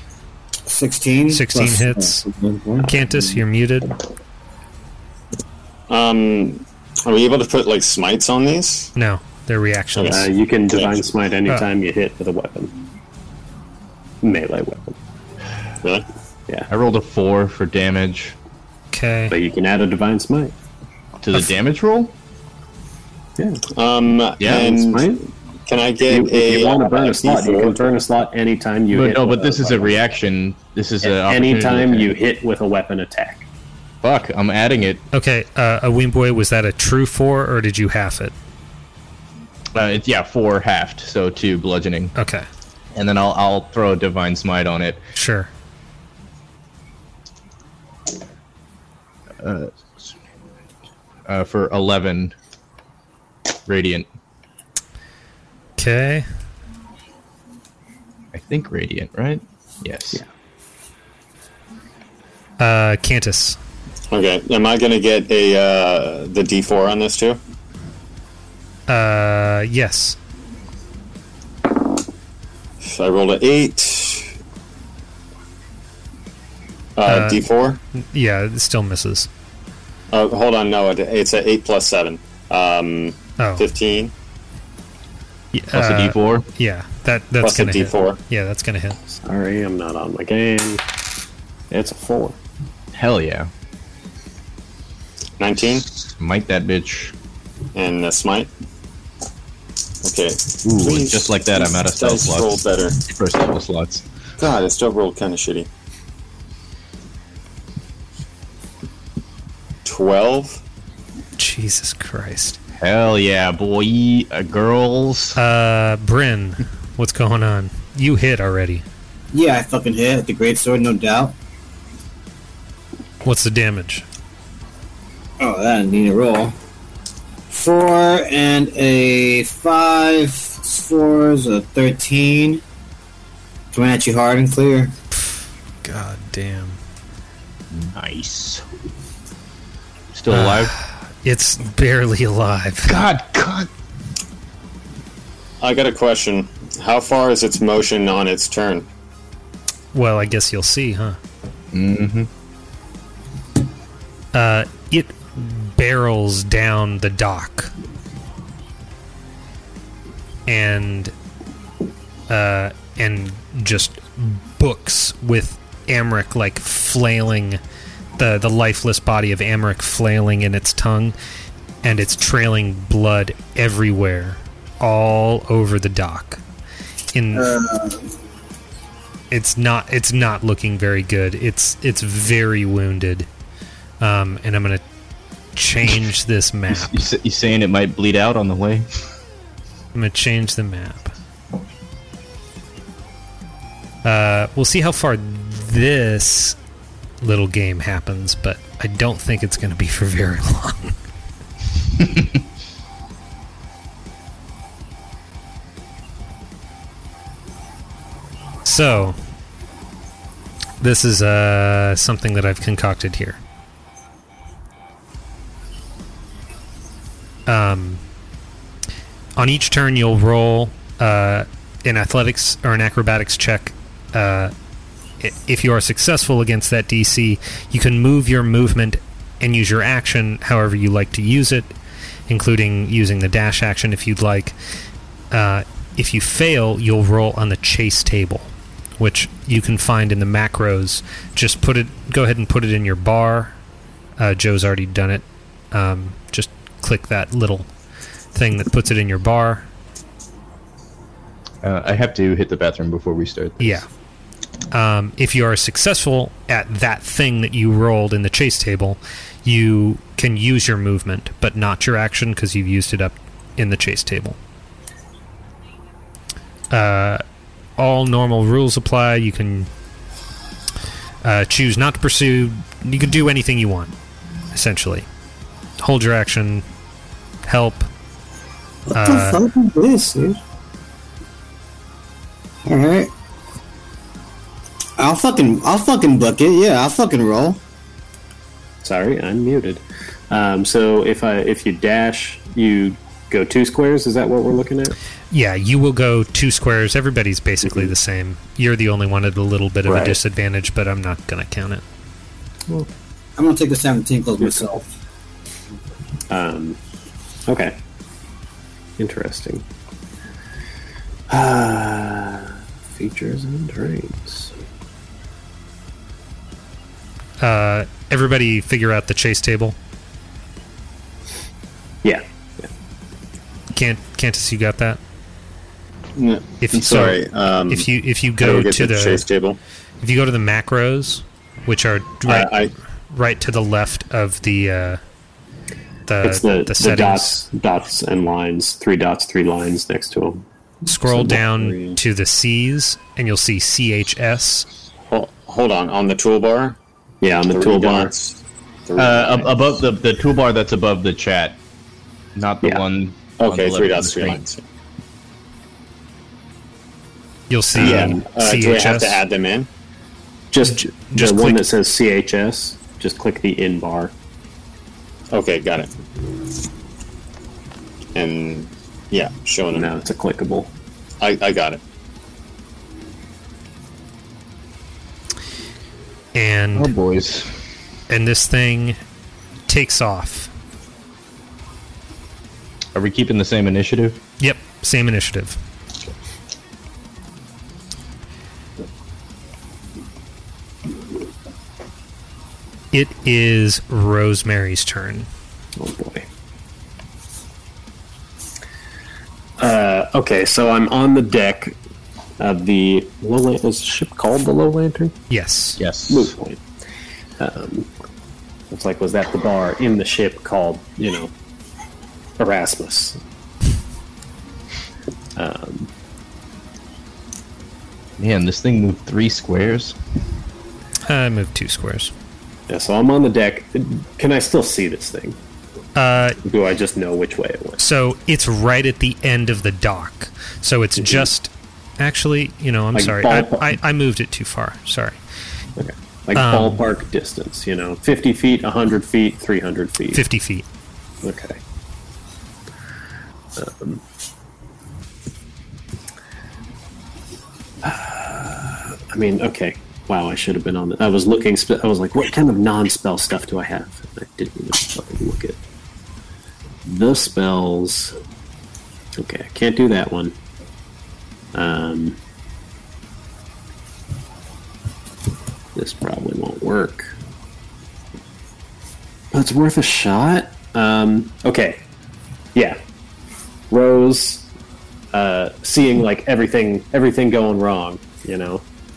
16. 16 plus- hits. Cantus, you're muted. Um, are we able to put like smites on these? No, they're reactions. Uh, you can divine smite Uh. anytime you hit with a weapon, melee weapon. Really? I rolled a 4 for damage Okay. But you can add a divine smite. to the damage roll? Yeah, Um, Yeah, and smite. can I If get you, a? uh, if you want to burn a slot, you D4? can burn a slot anytime you. But hit no, with but this is a reaction. This is a Anytime you hit with a weapon attack. Fuck, I'm adding it. Okay, uh, a wing boy, was that a true four or did you half it? Uh, it's yeah, 4 halved, so 2 bludgeoning. Okay, And then I'll I'll throw a divine smite on it. sure. uh, for 11 radiant. Okay. I think radiant, right? Yes. Uh, Cantus. Okay. Am I gonna get a uh, the D four on this too? Uh, yes. So I rolled an eight. Uh, D four. Yeah, it still misses. Oh, hold on. No, it- it's a eight plus seven. Um, Oh, fifteen yeah, Plus uh, a d4. Yeah, that that's plus a gonna D hit. four. Yeah, that's gonna hit. Sorry, I'm not on my game. It's a four. Hell yeah. Nineteen Might that bitch. and a smite. Okay. Ooh, just like that, I'm out of spell dice roll slots. better. First level slots. God, it still rolled kind of shitty. Twelve. Jesus Christ. Hell yeah, boy. Uh, girls. Uh, Bryn, what's going on? You hit already. Yeah, I fucking hit with the great sword, no doubt. What's the damage? Oh, that didn't need a roll. Four and a five. Four is a thirteen. Coming at you hard and clear. God damn. Nice. Still alive? It's barely alive. God, God. I got a question. How far is its motion on its turn? Well, I guess you'll see, huh? Mm-hmm. Uh, it barrels down the dock. And uh, and just books with Amric like flailing the the lifeless body of Amric flailing in its tongue and it's trailing blood everywhere all over the dock. In it's not it's not looking very good. It's it's very wounded. Um, and I'm gonna change this map. You, s- you saying it might bleed out on the way? I'm gonna change the map. Uh, we'll see how far this little game happens, but I don't think it's gonna be for very long. so, this is uh, something that I've concocted here. on each turn you'll roll uh, an athletics or an acrobatics check uh, i- if you are successful against that dc you can move your movement and use your action however you like to use it including using the dash action if you'd like uh, if you fail you'll roll on the chase table which you can find in the macros just put it go ahead and put it in your bar uh, joe's already done it um, just click that little thing that puts it in your bar. Uh, I have to hit the bathroom before we start. This. Yeah. Um, if you are successful at that thing that you rolled in the chase table, you can use your movement, but not your action because you've used it up in the chase table. Uh, all normal rules apply. You can uh, choose not to pursue. You can do anything you want, essentially. Hold your action, help. What the fuck is this, dude? Alright. I'll fucking I'll fucking book it, yeah, I'll fucking roll. Sorry, I'm muted. Um, so if I if you dash, you go two squares. Is that what we're looking at? Yeah, you will go two squares. Everybody's basically the same. You're the only one at a little bit of a Right. disadvantage, but I'm not going to count it. I'm gonna take the seventeen close myself. Um, okay. Interesting. Ah, features and traits. Uh, everybody figure out the chase table. Yeah. Can't Cantus, you got that? No, If I'm so, sorry. um, if you if you I will go get to the chase table. if you go to the macros, which are right I, I right to the left of the uh, the It's the, the, settings. dots, dots and lines. Three dots, three lines next to them. Scroll Symbol down three. to the C's, and you'll see CHS. hol- hold on on the toolbar. Yeah, on the Three toolbar. dots, three Uh, ab- lines. above the the toolbar that's above the chat, not the Yeah. one. on okay, the three left of dots, the three screen. lines. You'll see Yeah. Uh, CHS. do I have to add them in? Just, just the one click- that says CHS. Just click the in bar. Okay, got it. And yeah, showing them. Now it's a clickable. I, I got it. and Oh boys, and this thing takes off. are we keeping the same initiative? Yep, same initiative. It is Rosemary's turn. Oh boy. Uh, okay, so I'm on the deck of the low. Lan- Is the ship called the Low Lantern? Yes. Yes. Moot point. Um, it's like was that the bar in the ship called you know Erasmus? Man, this thing moved three squares. Uh, I moved two squares. Yeah, so I'm on the deck. Can I still see this thing? Uh, Do I just know which way it went? so it's right at the end of the dock. So it's just. Actually, you know, I'm Mm-hmm. sorry. Like I, ballpark. I, I moved it too far. Sorry. Okay. Like Um, ballpark distance, you know, 50 feet, 100 feet, 300 feet. 50 feet. Okay. Um, I mean, okay. Wow, I should have been on. The, I was looking. Spe- I was like, what kind of non-spell stuff do I have? I didn't even fucking look at. the spells. Okay, I can't do that one. Um, this probably won't work. But it's worth a shot. Um, okay. Yeah. Rose uh, seeing like everything everything going wrong, you know.